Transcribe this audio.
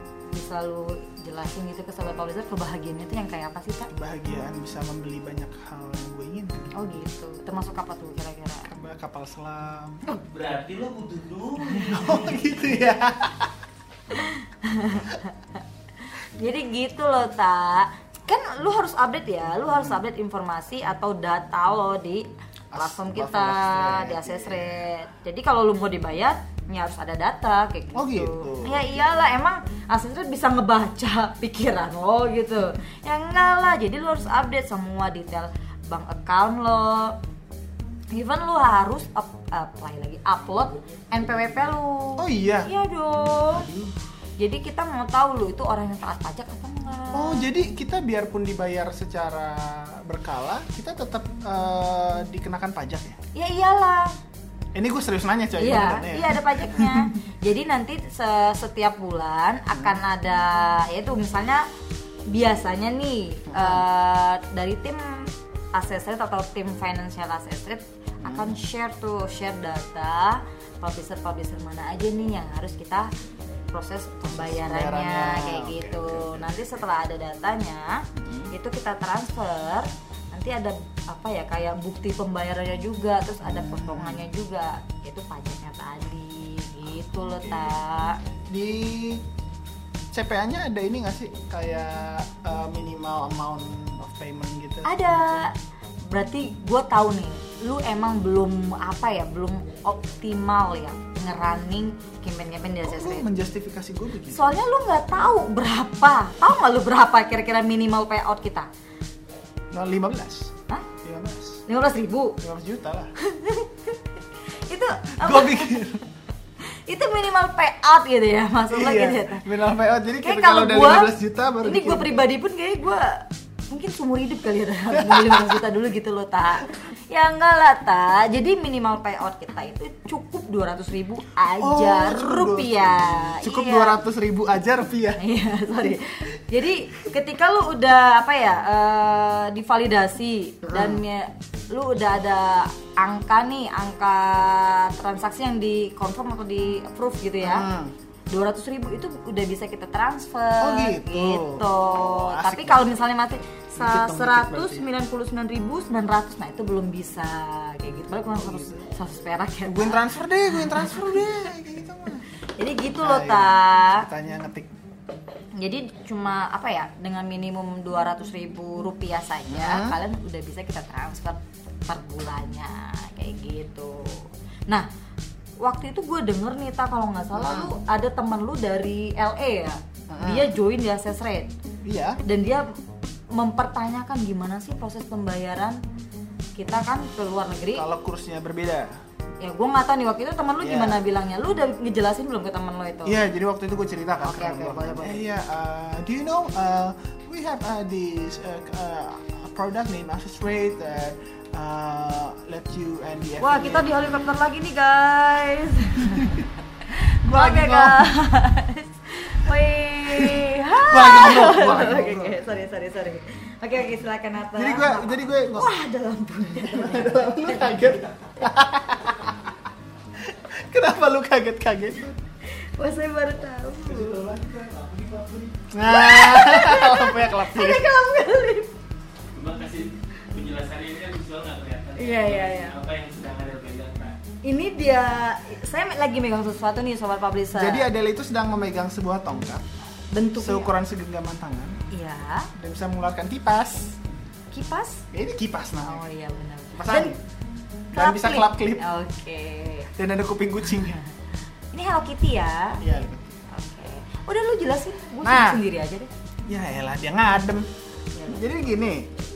Bisa lu jelasin gitu ke sobat publisher kebahagiaannya tuh yang kayak apa sih, Kak? kebahagiaan bisa membeli banyak hal yang gue inginkan Oh gitu. Termasuk apa tuh kira-kira? Coba kapal selam Berarti lo butuh dulu. oh gitu ya Jadi gitu loh, Tak. Kan lu harus update ya, lu harus update informasi atau data lo di platform platform kita, Access di Rate, access rate. Jadi kalau lu mau dibayar, ya harus ada data kayak gitu. Oh, gitu. Ya iyalah, emang access rate bisa ngebaca pikiran lo gitu. Ya enggak lah, jadi lu harus update semua detail bank account lo. Even lu harus up- apply lagi, upload NPWP lu. oh iya Iya dong. Jadi kita mau tahu lu itu orang yang taat pajak apa enggak. Oh, jadi kita biarpun dibayar secara berkala, kita tetap eh, dikenakan pajak ya? Ya iyalah. Ini gue serius nanya coy. Iya, beneran ya. iya ada pajaknya. Jadi nanti se- setiap bulan akan Hmm. ada yaitu misalnya biasanya nih eh, dari tim asesret atau tim financial asesret Hmm. akan share tuh share data publisher publisher mana aja nih yang harus kita proses pembayarannya Pembayarannya, kayak oke, gitu. oke, oke. Nanti setelah ada datanya Mhm. itu kita transfer nanti ada apa ya kayak bukti pembayarannya juga terus ada Hmm. potongannya juga itu pajaknya tadi gitu loh tak Di CPA-nya ada ini nggak sih kayak eh, minimal amount of payment gitu? ada berarti gue tahu nih lu emang belum apa ya belum optimal ya ngerunning campaign-campaign di Kok lu SSR menjustifikasi gue begitu? soalnya lu nggak tahu berapa tahu nggak lu berapa kira-kira minimal payout kita Nah, 15. Hah? 15. 15 ribu 15 juta lah. itu gue pikir. itu minimal payout gitu ya maksud lo gitu ya Ta? Minimal payout jadi Kayak kita kalau Iya. gitu, kalau udah gua, 15 juta baru ini gue dikirim. pribadi pun kayak gue mungkin seumur hidup kali ya harus beli 15 juta dulu gitu loh ta ya enggak lah ta jadi minimal payout kita itu cukup 200 Oh, ribu aja cukup rupiah 200. Cukup Iya. 200 ribu aja rupiah. Iya, sorry. Jadi ketika lu udah apa ya eh, divalidasi dan ya, lu udah ada angka nih, angka transaksi yang di confirm atau di approve gitu ya. Hmm. 200.000 ribu itu udah bisa kita transfer. Oh, gitu. gitu. Oh, asik Tapi banget. kalau misalnya masih Dikit ya. dong, dikit berarti. 199.900 nah itu belum bisa kayak gitu. Paling kurang Iya. 100, 100 perak ya. Gue transfer deh, gue transfer deh kayak gitu mah. Jadi gitu loh, Ayo, Ta. Tanya ngetik. Jadi cuma apa ya dengan minimum 200.000 ribu rupiah Hmm. saja kalian udah bisa kita transfer per bulannya kayak gitu. Nah waktu itu gue denger nih ta kalau nggak salah lu ada temen lu dari LA ya, Hmm. dia join di Access Rate Iya. dan dia mempertanyakan gimana sih proses pembayaran kita kan ke luar negeri. Kalau kursnya berbeda. Ya gue nggak tahu nih waktu itu temen lu Iya. gimana bilangnya, lu udah ngejelasin belum ke temen lu itu? Iya, jadi waktu itu gue cerita kan. Oke, ke temen oke, gua boleh, kan, boleh. "Eh, Iya, uh, do you know uh, we have uh, this uh, uh, product name Access Rate uh, uh, let you and the affiliate." Wah, kita di helikopter lagi nih, guys. Gua lagi Oke, ngomong. guys. Wih. Gua lagi ngobrol, gua lagi Oke, ngobrol. oke, sorry, sorry, sorry. Oke, oke, silakan Nata. Jadi gue jadi gue Wah, ada lampunya. lu kaget. Kenapa lu kaget-kaget? Wah, saya baru tahu. Nah, lampunya kelap sih. Ada kolam kelip. Cuma kasih penjelasannya ini kan visual nggak kelihatan. Iya, iya, iya. Apa yang sedang ada Nah, pegang Pak? Ini dia saya lagi megang sesuatu nih sobat publisher. Jadi Adele itu sedang memegang sebuah tongkat bentuknya seukuran segenggaman tangan Iya, dan bisa mengeluarkan kipas. kipas. Ya, ini kipas Oh namanya. iya benar. Kipas angin. Dan bisa kelap klip Oke. dan ada kuping kucingnya. Ini Hello Kitty ya. Iya. Lip. Oke. Udah lu jelasin, gue Nah. sendiri aja deh. Ya elah dia ngadem. Ya. Jadi gini.